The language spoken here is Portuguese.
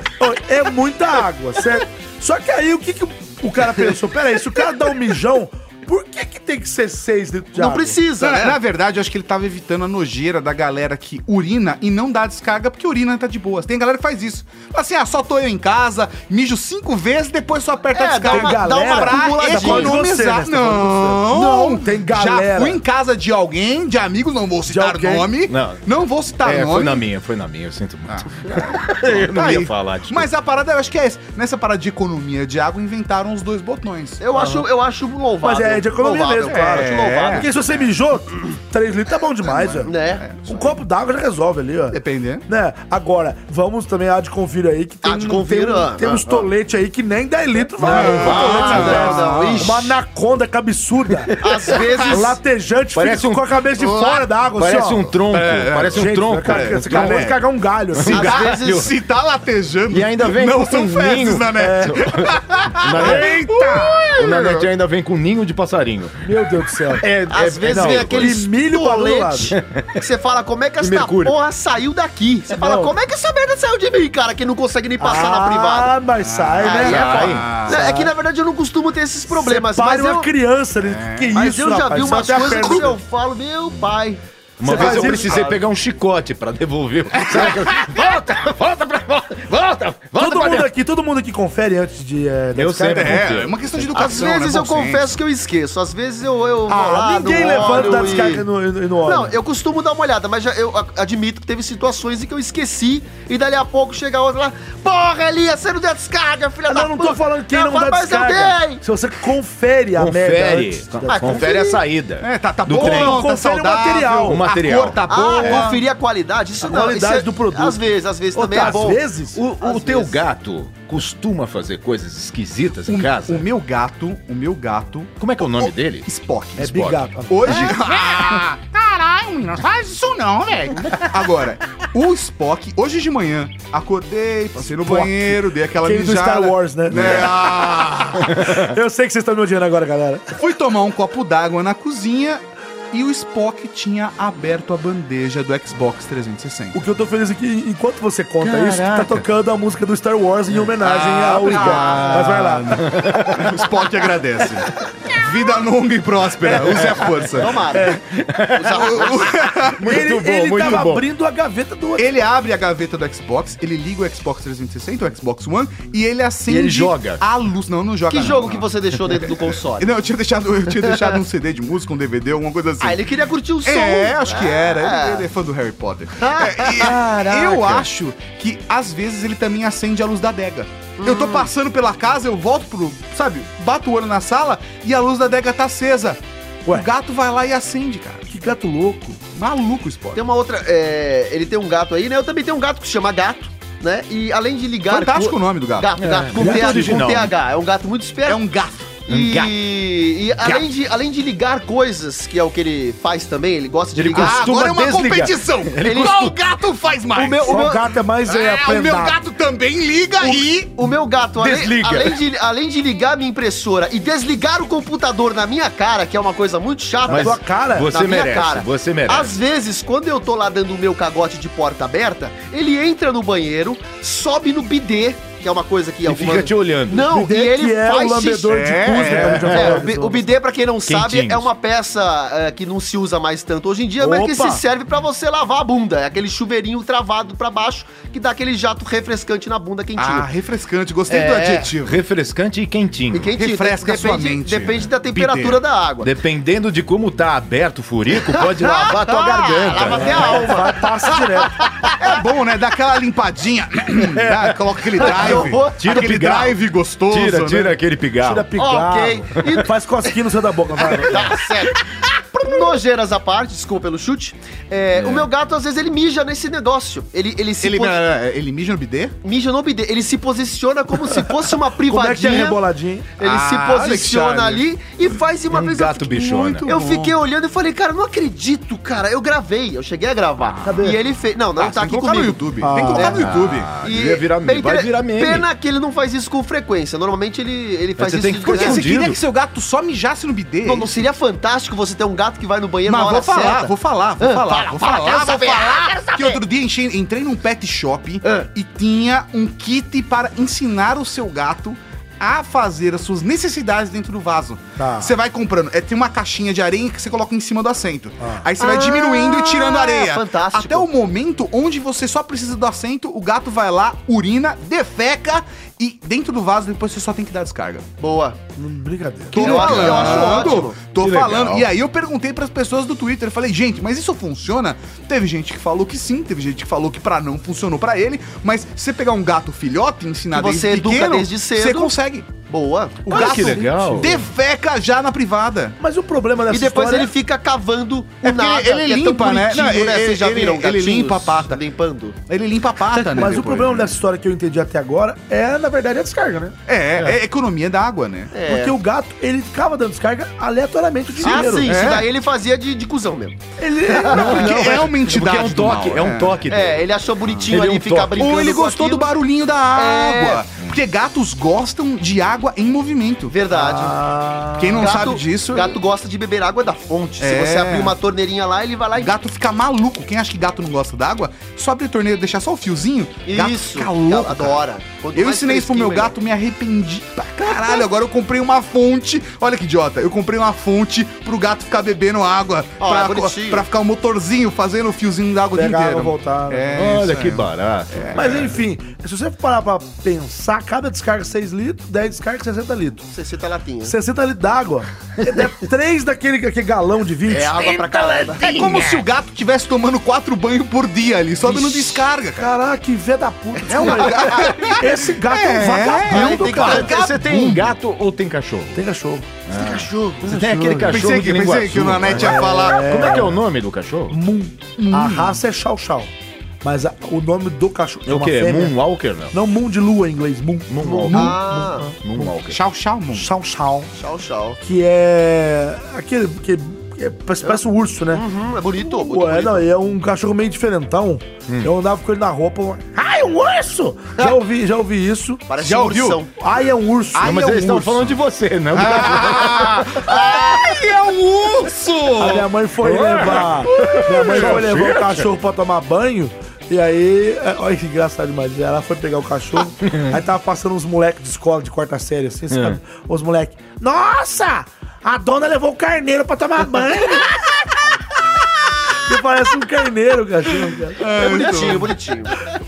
Ô, É muita água, certo? Só que aí o que, que o cara pensou? Pera aí, se o cara dá um mijão, por que, que tem que ser seis litros de Não água? precisa, Não, né? Na verdade, eu acho que ele tava evitando a nojeira da galera que urina e não dá descarga, porque urina tá de boas. Tem galera que faz isso. Fala assim, ah, só tô eu em casa, mijo cinco vezes, depois só aperta É, a dá descarga. uma- dá uma acumuladinha. pra economizar. Você, né? Você tá falando não, de você. Não, tem galera. Já fui em casa de alguém, de amigos, não vou citar alguém. nome. Não. Não, vou citar É, foi nome. na minha, foi na minha, eu sinto muito. Ah. eu não Tá ia aí. falar, desculpa. Mas a parada, eu acho que é essa. Nessa parada de economia de água, inventaram os dois botões. Eu acho, eu acho louvável. Mas é de economia Louvável, mesmo, É. claro. claro. Acho louvável. Porque se você mijou, três litros tá bom demais, velho. Né? Um copo d'água já resolve ali, ó. Dependendo. Né? Agora, vamos também há de convir aí que tem, Há de um- convir, tem, um- ah, tem uns ah, toletes aí que nem 10 litros vai. Não, Um vai, tolete, não, velho. não, Uma anaconda cabeçuda. Às vezes. Latejante Parece fica um- com a cabeça de fora da água, Parece ó. um tronco, parece um Gente, tronco. cara, cara. é Você acabou de cagar um galho, assim. Às Tá- vezes- se tá latejando, E ainda vem não com um são pinguinho. fezes na net. O Nanete- Eita! O Nanete ainda vem com um ninho de passarinho. Meu Deus do céu. É, Às vezes vem aquele e milho pra todo tolete que você fala, como é que essa mercúrio. porra saiu daqui? Você fala, Não. como é que essa merda saiu de mim, cara, que não consegue nem passar na privada? Ah, mas sai, Aí né? é sai. Ah, foda. É que na verdade eu não costumo ter esses problemas, Separa mas uma eu, É. criança, né? Que isso, mas eu já rapaz, vi umas até a coisas perna- que eu falo, meu pai. Uma Você vez faz eu isso, precisei cara? pegar um chicote pra devolver. Sabe aquela- volta, volta pra volta, volta, volta Todo pra mundo dentro. aqui, todo mundo aqui confere antes de... É, Eu descarga. sempre. É, é uma questão de Às educação. vezes né? eu Bom senso. confesso que eu esqueço, às vezes eu, eu vou Ah, lá, ninguém não levanta olho da e- descarga e... no, no, no óleo. Não, eu costumo dar uma olhada, mas já, eu a- admito que teve situações em que eu esqueci e dali a pouco chega outra lá, porra, Elias, você não deu descarga, filha Ah, da não, não tô falando quem Eu não, falo, dá mas é eu dei. descarga. Se você confere a merda né? Confere, antes... da- Ah, confere, a saída. É, tá, tá Do bom, trem. tá Confere o material. saudável. O material. A cor tá Ah, boa. conferir a qualidade, isso A não. qualidade isso é- do produto. Às vezes, às vezes também Outra, é bom. Às vezes... O, o Às teu vezes. gato costuma fazer coisas esquisitas em O- casa? O meu gato, o meu gato, Como é que é o nome dele? Spock. É Spock. bigato. Hoje, Caralho, menino, não faz isso não, velho. agora, o Spock, hoje de manhã, acordei, passei no Spock. banheiro, dei aquela Aquele do Star mijada. Wars, né? Né? Ah, Eu sei que vocês estão me odiando agora, galera. Fui tomar um copo d'água na cozinha e o Spock tinha aberto a bandeja do Xbox 360. O que eu tô feliz aqui, enquanto você conta isso, tá tocando a música do Star Wars em homenagem Ah, ao Igor. obrigado. Mas vai lá. O Spock agradece. Vida longa e próspera. Use a força. Tomara. É. Muito ele ele tava abrindo a gaveta do Ele abre a gaveta do Xbox, ele liga o Xbox 360, o Xbox One, e ele acende E ele joga. a luz. Não, não joga. Que não, jogo não. que você deixou dentro do console? Não, eu tinha, deixado, eu tinha deixado um CD de música, um DVD, alguma coisa assim. Ah, ele queria curtir o som. É, acho que era. Ah. Ele, ele é fã do Harry Potter. É, e- eu acho que às vezes ele também acende a luz da adega. Eu Hum. tô passando pela casa, eu volto pro. Sabe, bato o olho na sala e a luz da adega tá acesa. Ué. O gato vai lá e acende, cara. Que gato louco. Maluco o Spock. Tem uma outra. é, ele tem um gato aí, né? Eu também tenho um gato que se chama Gato, né? E além de ligar. Fantástico o nome do gato. Gato, gato, com, É. gato TH, com original. TH. É um gato muito esperto. É um gato. E, e além, de, além de ligar coisas, que é o que ele faz também, ele gosta de Ele ligar. costuma Agora é uma desligar. competição. Ele Qual costuma- gato faz mais? O meu, gato é mais é, Ah, o meu prendado. gato também liga e. O meu gato, além, Desliga. Além, de, além de ligar minha impressora e desligar o computador na minha cara, que é uma coisa muito chata. Mas Na você minha merece, você merece. Às vezes, quando eu tô lá dando o meu cagote de porta aberta, ele entra no banheiro, sobe no bidê. Que é uma coisa que alguma- fica te olhando. Não, Bidê e ele que é o faz lambedor de xixi. pus, né, como já É, falamos, o bi- o vamos. bidê, pra quem não sabe, é Quentinhos. uma peça eh, que não se usa mais tanto hoje em dia, mas que Opa! se serve pra você lavar a bunda. É aquele chuveirinho travado pra baixo que dá aquele jato refrescante na bunda quentinho. Ah, refrescante. Gostei do É, adjetivo. refrescante e quentinho. e quentinho, refresca a sua depende, mente. depende da Bidê. temperatura da água. Dependendo de como tá aberto o furico, pode lavar a tua Ah, Lava garganta. até a alma. Vai, passa direto. É bom, né? Dá aquela limpadinha. Dá, coloca aquele drive. Tira o aquele pigarro. drive gostoso. Tira, né? tira aquele pigarro. Tira pigarro. Ok. E- Faz cosquinha no céu da boca, vai. Tá certo. Nojeiras à parte, desculpa pelo chute. é, O meu gato, às vezes, ele mija nesse negócio. Ele, ele se Ele, é. posi- ele mija no bidê? mija no bidê. Ele se posiciona como se fosse uma Como é que é privadinha. reboladinho? Ele Ah, se posiciona olha que ali e faz e uma Um vez gato eu fiquei, bichona. muito eu bom. fiquei olhando e falei, cara, não acredito, cara. Eu gravei, eu cheguei a gravar. Cadê? E ele fez. Não, não Ah, tá tem aqui que colocar no comigo. YouTube. Ah. Tem que colocar no É. YouTube. Ah, devia virar meme. Vai pena- virar meme. Pena que ele não faz isso com frequência. Normalmente ele, ele faz você isso tem que de- É, ficar Porque você escondido. queria que seu gato só mijasse no bidê? Não, não seria fantástico você ter um gato que vai no banheiro Mas na hora vou falar, certa? vou falar, vou Ah, falar, fala, vou fala, falar. quero vou saber, falar que outro dia enchei- entrei num pet shop Ah. e tinha um kit para ensinar o seu gato a fazer as suas necessidades dentro do vaso. Tá. Você vai comprando, é, tem uma caixinha de areia que você coloca em cima do assento. Aí você vai Ah, diminuindo e tirando a areia. fantástico. Até o momento onde você só precisa do assento, o gato vai lá, urina, defeca e dentro do vaso depois você só tem que dar descarga. Boa. Hum, Brincadeira. Que eu acho- eu acho Ah, ótimo. Tô Que legal. falando. E aí eu perguntei pras pessoas do Twitter, eu falei, gente, mas isso funciona? Teve gente que falou que sim, teve gente que falou que pra não funcionou pra ele, mas se você pegar um gato filhote e ensinar Que você educa desde cedo. você consegue. Boa. O Olha gato Ah, que legal. defeca já na privada. Mas o problema dessa E depois história ele fica cavando o É porque nada. que ele é tão limpa, né? bonitinho, Não, ele- Vocês já ele- viram ele limpa a pata. Limpando. Ele limpa a pata, né? Mas o depois. problema dessa história que eu entendi até agora é, na verdade, a descarga, né? É, é economia da água, né? É. Porque o gato, ele ficava dando descarga aleatoriamente o dia Ah, inteiro. sim, É? isso daí ele fazia de, de cuzão mesmo. Ele, não, Porque é uma Porque entidade é um do toque, mal, é um toque. É, ele achou bonitinho Ele é ali um ficar top. brincando. Ou ele com gostou do aquilo. barulhinho da É. água. Porque gatos gostam de água em movimento. Verdade. Quem não Ah. Gato- sabe disso. Gato gosta de beber água da fonte. É. Se você abrir uma torneirinha lá, ele vai lá e. Gato fica maluco. Quem acha que gato não gosta d'água, só abre a torneira e deixar só o fiozinho. Gato Isso. fica louco. cara. Adora. Quanto Eu mais ensinei isso pro fresquinho, meu melhor. gato, me arrependi pra caralho. Agora eu comprei uma fonte. Olha que idiota. Eu comprei uma fonte pro gato ficar bebendo água. Ó, é pra, bonitinho. pra ficar um motorzinho fazendo o fiozinho d'água o dia Pegar água, inteiro. voltar. É, Olha isso que aí. barato. Mas enfim, se você parar pra pensar, cada descarga 6 litros, 10 descargas 60 litros. 60 latinhas. 60 litros d'água. É 3 daquele aquele galão de 20. É água pra caramba. É como se o gato tivesse tomando quatro banhos por dia ali, só dando descarga, cara. Caraca, que vê da puta. Esse gato é, um Aí tem vagabundo, que- cara. Você tem Um gato ou tem cachorro? Tem cachorro. Tem cachorro. Você tem aquele cachorro Pensei que, de língua pensei que o azul, Nanete né? ia falar. Como é que é o nome do cachorro? Moon. A raça é Chau Chau. Mas a- o nome do cachorro. É o uma quê? fêmea. Moonwalker, não? Não, Moon de lua em inglês. Moon. Moonwalker. é Ah, Moonwalker. Tchau, tchau, mundo. Chau Chau. tchau, tchau. Que é. Aquele. Que, que é- parece, parece um urso, né? Hum, é bonito, muito Ué, bonito. Hum. não, e é um cachorro meio diferentão. Eu andava com ele na roupa. eu- Ai, um urso! já ouvi, já ouvi isso. Parece Já um ouviu? ursão. Ai, é um urso. Não, mas é um eles estão urso. falando de você, não do cachorro. Ai, é um urso! A minha mãe foi levar. Minha mãe foi levar o cachorro pra tomar banho. E aí, é, olha que engraçado demais. Ela foi pegar o cachorro, aí tava passando uns moleques de escola, de quarta série, assim, É. sabe? Os moleques. Nossa! A dona levou o carneiro pra tomar banho! E parece um carneiro o cachorro, cara. um É então. bonitinho, bonitinho.